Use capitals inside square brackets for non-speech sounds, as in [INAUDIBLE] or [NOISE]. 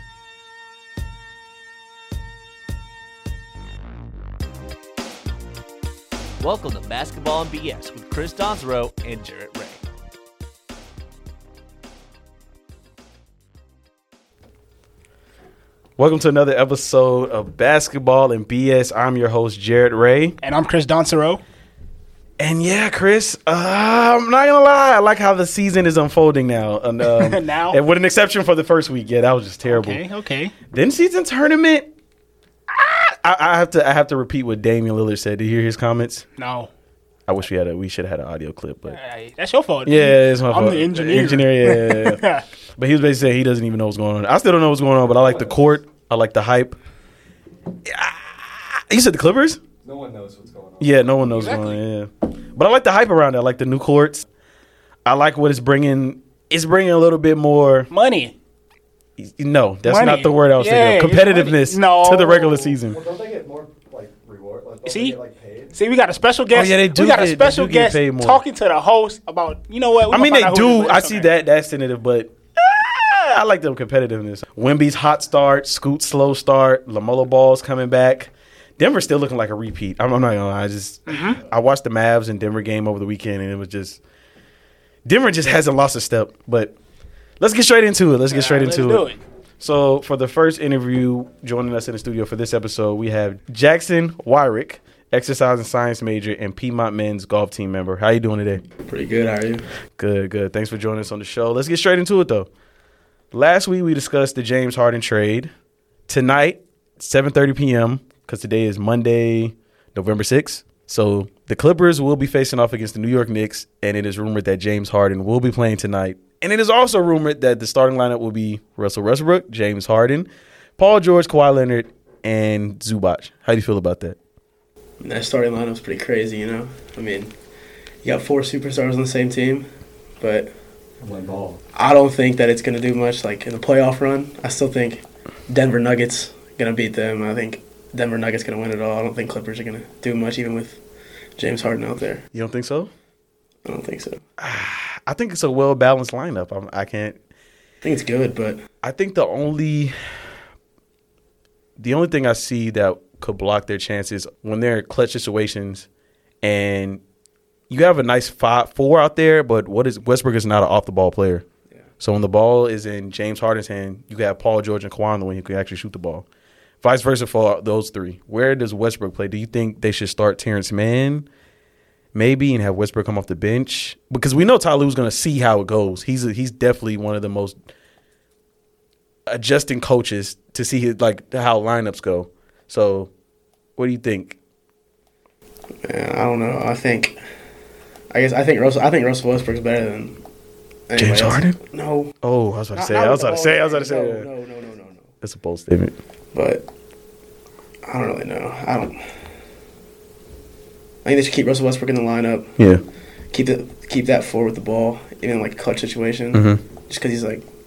Welcome to Basketball and BS with Chris Donsrow and Jarrett Ray. Welcome to another episode of Basketball and BS. I'm your host, Jared Ray. And I'm Chris Donsero. And yeah, Chris, uh, I'm not gonna lie, I like how the season is unfolding now. And um, [LAUGHS] Now? and with an exception for the first week, yeah, that was just terrible. Okay, okay. Then season tournament. ah, I, I have to I have to repeat what Damian Lillard said. Did you hear his comments? No. I wish we had a we should have had an audio clip, but Hey, that's your fault. yeah, it's my Uh, I'm fault. the engineer. Engineer, yeah, yeah, [LAUGHS] yeah. but he was basically saying he doesn't even know what's going on. I still don't know what's going on, but I like the court. I like the hype. Ah, You said the Clippers? No one knows what's going on. Yeah, no one knows going on. Yeah, but I like the hype around it. I like the new courts. I like what it's bringing. It's bringing a little bit more. Money. No, that's Money. not the word I was Yeah, thinking. of. Competitiveness it's money. to the regular No. season. Well, don't they get more like reward? Like, don't See? they get like paid? See, we got a special guest. Oh, yeah, they do We got get- a they special do get guest paid more. talking to the host about, you know what? we I gonna mean, find they out who do. this I is. see Okay. that. That's tentative, but ah, I like the competitiveness. Wimby's hot start, Scoot slow start, Lamelo Ball's coming back. Denver's still looking like a repeat. I'm, I'm not gonna lie. I just Mm-hmm. I watched the Mavs and Denver game over the weekend, and it was just Denver just hasn't lost a step. But let's get straight into it. Let's get straight Let's into do it. So for the first interview, joining us in the studio for this episode, we have Jackson Wyrick, exercise and science major and Piedmont men's golf team member. How you doing today? Pretty good. How are you? Good, good. Thanks for joining us on the show. Let's get straight into it though. Last week we discussed the James Harden trade. Tonight, 7:30 p.m. because today is Monday, November 6th. So the Clippers will be facing off against the New York Knicks, and it is rumored that James Harden will be playing tonight. And it is also rumored that the starting lineup will be Russell Westbrook, James Harden, Paul George, Kawhi Leonard, and Zubac. How do you feel about that? That starting lineup's pretty crazy, you know? I mean, you got four superstars on the same team, but I'm like ball. I don't think that it's going to do much. Like in the playoff run, I still think Denver Nuggets going to beat them. I think Denver Nuggets going to win it all. I don't think Clippers are going to do much, even with James Harden out there. You don't think so? I don't think so. I think it's a well balanced lineup. I'm, I can't I think it's good, but I think the only the only thing I see that could block their chances when they're in clutch situations and you have a nice five four out there, but what is Westbrook is not an off the ball player. So when the ball is in James Harden's hand, you can have Paul George and Kawhi on the wing who can actually shoot the ball. Vice versa for those three. Where does Westbrook play? Do you think they should start Terrence Mann? maybe and have Westbrook come off the bench because we know Ty Lue's going to see how it goes. He's he's definitely one of the most adjusting coaches to see his, like how lineups go. So, what do you think? yeah, I don't know. I think. I guess I think Russell. I think Russell Westbrook's better than anybody James else. Harden? No. Oh, I was about to say. Not I was with about to the say. I ball. was about to say. No, no, no, no, no, no. That's a bold statement. but I don't really know. I don't. I think they should keep Russell Westbrook in the lineup. Yeah. Keep the keep that forward with the ball, even in like clutch situation. Just because he's like